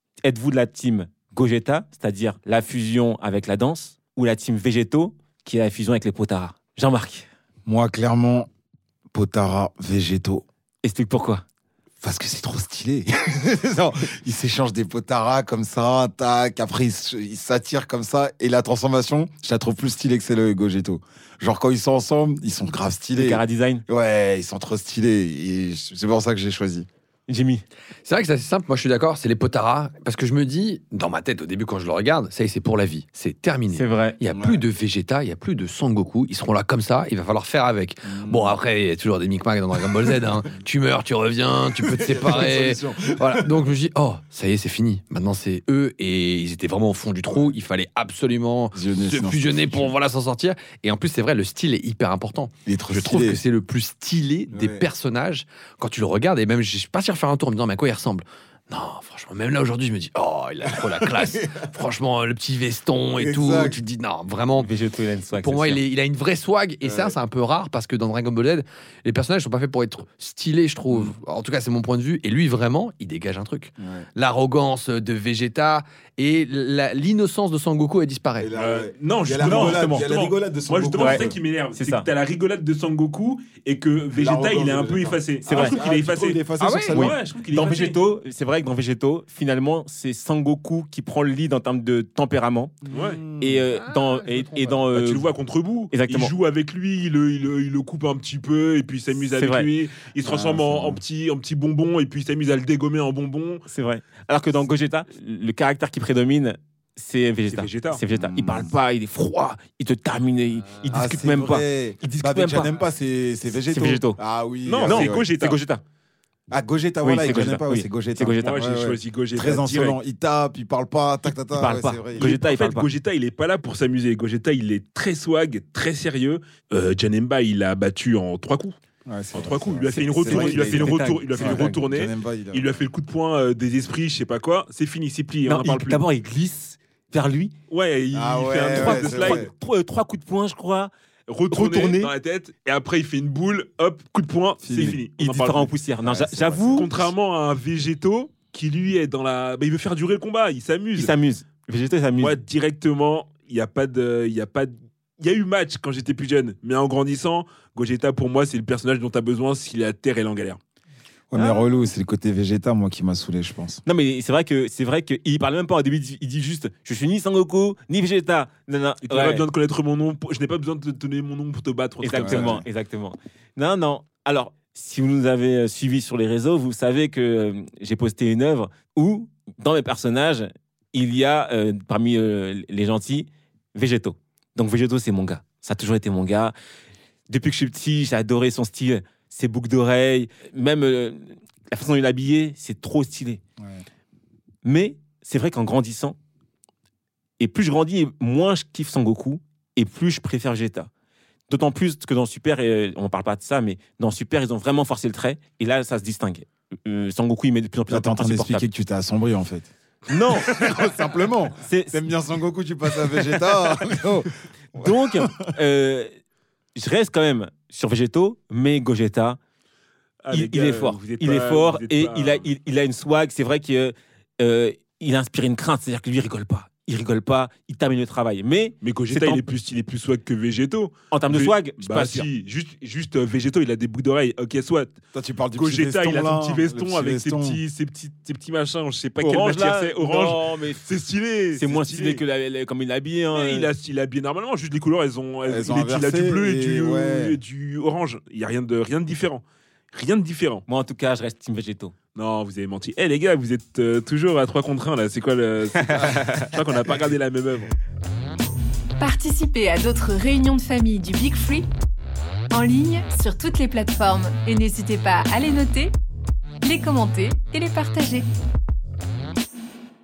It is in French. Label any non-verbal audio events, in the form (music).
Êtes-vous de la team Gogeta, c'est-à-dire la fusion avec la danse, ou la team Végéto, qui est la fusion avec les Potara Jean-Marc, Moi, clairement, Potara végétaux. explique pourquoi. Parce que c'est trop stylé. (laughs) Non, ils s'échangent des potaras comme ça, tac. Après, ils se- ils s'attirent comme ça. Et la transformation, je la trouve plus stylée que celle de Gogeto. Genre, quand ils sont ensemble, ils sont grave Le stylés. Cara Design, Ouais, ils sont trop stylés. Et c'est pour ça que j'ai choisi. Jimmy. C'est vrai que c'est assez simple, moi je suis d'accord, c'est les Potara, parce que je me dis, dans ma tête au début quand je le regarde, ça y est, c'est pour la vie, c'est terminé. vrai. Il n'y a Ouais. plus de Vegeta, il n'y a plus de Sangoku, ils seront là comme ça, il va falloir faire avec. Mm. Bon, après, il y a toujours des micmacs dans Dragon Ball Z, hein. tu meurs, tu reviens, tu peux (laughs) te séparer. voilà. Donc je me dis, oh, ça y est, c'est fini. Maintenant, c'est eux, et ils étaient vraiment au fond du trou, il fallait absolument Fusionner, se sinon- fusionner pour voilà, s'en sortir. Et en plus, c'est vrai, le style est hyper important. Il est trop Je trouve stylé. que c'est le plus stylé des Ouais. personnages quand tu le regardes. Et même, je suis pas sûr de faire un tour en me disant, mais à quoi il ressemble Non, franchement, même là aujourd'hui, je me dis, oh, il a trop (laughs) la classe. franchement, le petit veston et tout. Exact. Tu te dis, non, vraiment. Végéto, il a une swag, Pour c'est moi, sûr. il, est- il a une vraie swag. Et ça, Ouais. c'est un peu rare parce que dans Dragon Ball Z, les personnages sont pas faits pour être stylés, je trouve. En tout cas, c'est mon point de vue. Et lui, vraiment, il dégage un truc. Mm. Ouais. L'arrogance de Vegeta et la- l'innocence de Sangoku, elle disparaît. Et là, Euh, Ah ouais. non, Il y a justement, la rigolade, justement, il y a la justement. rigolade de son Moi, justement, Ouais. c'est ça qui m'énerve. C'est C'est ça. que t'as la rigolade de Sangoku et que Vegeta, L'arrogance il est un de peu Vegeta. effacé. C'est Ah, vrai. Je trouve qu'il est Il est effacé. effacé Ah sur ouais, sa Oui. Ouais, je trouve qu'il est Dans effacé. Végéto, c'est vrai que dans Végéto, finalement, c'est Sangoku qui prend le lead en termes de tempérament. Ouais. Et euh, Ah, dans. je me Et, trompe et pas. dans Hmm. Bah, euh, tu le vois à contre-bout. exactement. Il joue avec lui, il, le- il le- il le coupe un petit peu, et puis il s'amuse C'est avec vrai. lui. Il se Ah, transforme c'est en, vrai. en petit, en petit bonbon, et puis il s'amuse à le dégommer en bonbon. C'est vrai. Alors que dans Gogeta, le caractère qui prédomine, c'est Vegeta. C'est Vegeta. Il parle pas, il est froid, il te termine, il, il Ah, discute c'est même pas. vrai. Il discute Bah, même Vegeta pas. n'aime pas, c'est c'est végétaux. végétaux. Ah oui. Non, ah, non, ouais, c'est ouais. Gogeta. C'est Gogeta. Ah, Gogeta, Oui, voilà, c'est il Gogeta, n'aime pas, oui, oui. c'est Gogeta. C'est Gogeta. Moi, j'ai Ouais, ouais. choisi Gogeta. Très direct. insolent, il tape, il parle pas, tac, tac, tac. Il parle ouais, pas. c'est vrai, il- Gogeta, en il fait, parle pas. Gogeta, il est pas là pour s'amuser. Gogeta, il est très swag, très sérieux. Euh, Janemba, il l'a battu en trois coups. Ouais, c'est En vrai, trois c'est coups, il vrai. lui a fait une C'est- c'est retour, vrai, il lui a il fait une était retour, dingue. il lui a fait Ouais, une dingue. retournée. Janemba, il a- Il lui a fait le coup de poing euh, des esprits, je sais pas quoi. C'est fini, c'est plié, on Non, en il- parle plus. D'abord, il glisse vers lui. Ouais, il Ah fait ouais, un trois, trois ouais, de c'est slide, vrai. trois- euh, trois coups de poing, je crois. retourné, Retourné. dans la tête, et après il fait une boule, hop, coup de poing, c'est Fini. fini. Il On en parle disparaît en plus. poussière. Non, Ouais, j'a- c'est vrai, j'avoue, Contrairement à un végétaux qui lui est dans la. bah, il veut faire durer le combat, il il s'amuse. s'amuse. Vegeta, il s'amuse. Moi, directement, il n'y a pas de. Il y a pas de- Il y a eu match quand j'étais plus jeune, mais en grandissant, Gogeta pour moi c'est le personnage dont tu as besoin si la terre est en galère. Ouais, mais relou, c'est le côté végétal, moi, qui m'a saoulé, je pense. Non, mais c'est vrai que c'est vrai qu'il parle même pas au début. il dit- Il dit juste Je suis ni Sangoku, ni Vegeta. Non, non. Et tu ouais. n'as pas besoin de connaître mon nom, pour- je n'ai pas besoin de te donner mon nom pour te battre. Exactement, Ouais. exactement. Non, non. Alors, si vous nous avez euh, suivis sur les réseaux, vous savez que euh, j'ai posté une œuvre où, dans mes personnages, il y a euh, parmi euh, les gentils Végétaux. Donc Végétaux, c'est mon gars. Ça a toujours été mon gars. Depuis que je suis petit, j'ai adoré son style, ses boucles d'oreilles, même euh, la façon dont il est habillé, c'est trop stylé. Ouais. Mais c'est vrai qu'en grandissant, et plus je grandis, et moins je kiffe Sangoku, et plus je préfère Vegeta. D'autant plus que dans Super, euh, on parle pas de ça, mais dans Super, ils ont vraiment forcé le trait. Et là, ça se distingue. Euh, Sangoku, il met de plus en plus Là, t'es en train insupportable. d'expliquer que tu t'es assombri, en fait. Non, (laughs) Simplement. c'est T'aimes bien Son Goku, tu passes à (laughs) Vegeta. hein, Léo. donc euh, je reste quand même sur Végétaux, mais Gogeta, Ah, il, les il gars, est fort. vous Il êtes est pas- fort vous êtes et pas- il a il, il a une swag. C'est vrai que euh, il inspire une crainte, c'est-à-dire que lui il rigole pas. Il rigole pas, il termine le travail. Mais Mais Gogeta, C'est en- il est plus, il est plus swag que Végétaux. en termes de Mais- swag, je suis Bah pas sûr. si, juste, juste euh, Végétaux, il a des boucles d'oreilles. Ok, soit. Toi, tu parles du petit Gogeta, veston, il a là, son petit le veston avec veston. ses petits, ses petits, ses petits machins. Je sais pas Orange, quelle là, matière c'est. Orange. non, mais C'est stylé. c'est moins stylé que la- la- comme il est habillé. hein. Mais Il a, il a bien normalement, juste les couleurs, elles ont, elles- Elles il, ont est- il a du inversé bleu et, et du, ouais. et du orange. Il y a rien de, rien de différent. Rien de différent. Moi en tout cas, je reste team Végétaux. Non, vous avez menti. Eh les gars, vous êtes euh, toujours à 3 contre 1 là. C'est quoi le. c'est- Je crois qu'on n'a pas regardé la même œuvre. Participez à d'autres réunions de famille du Big Free en ligne sur toutes les plateformes et n'hésitez pas à les noter, les commenter et les partager.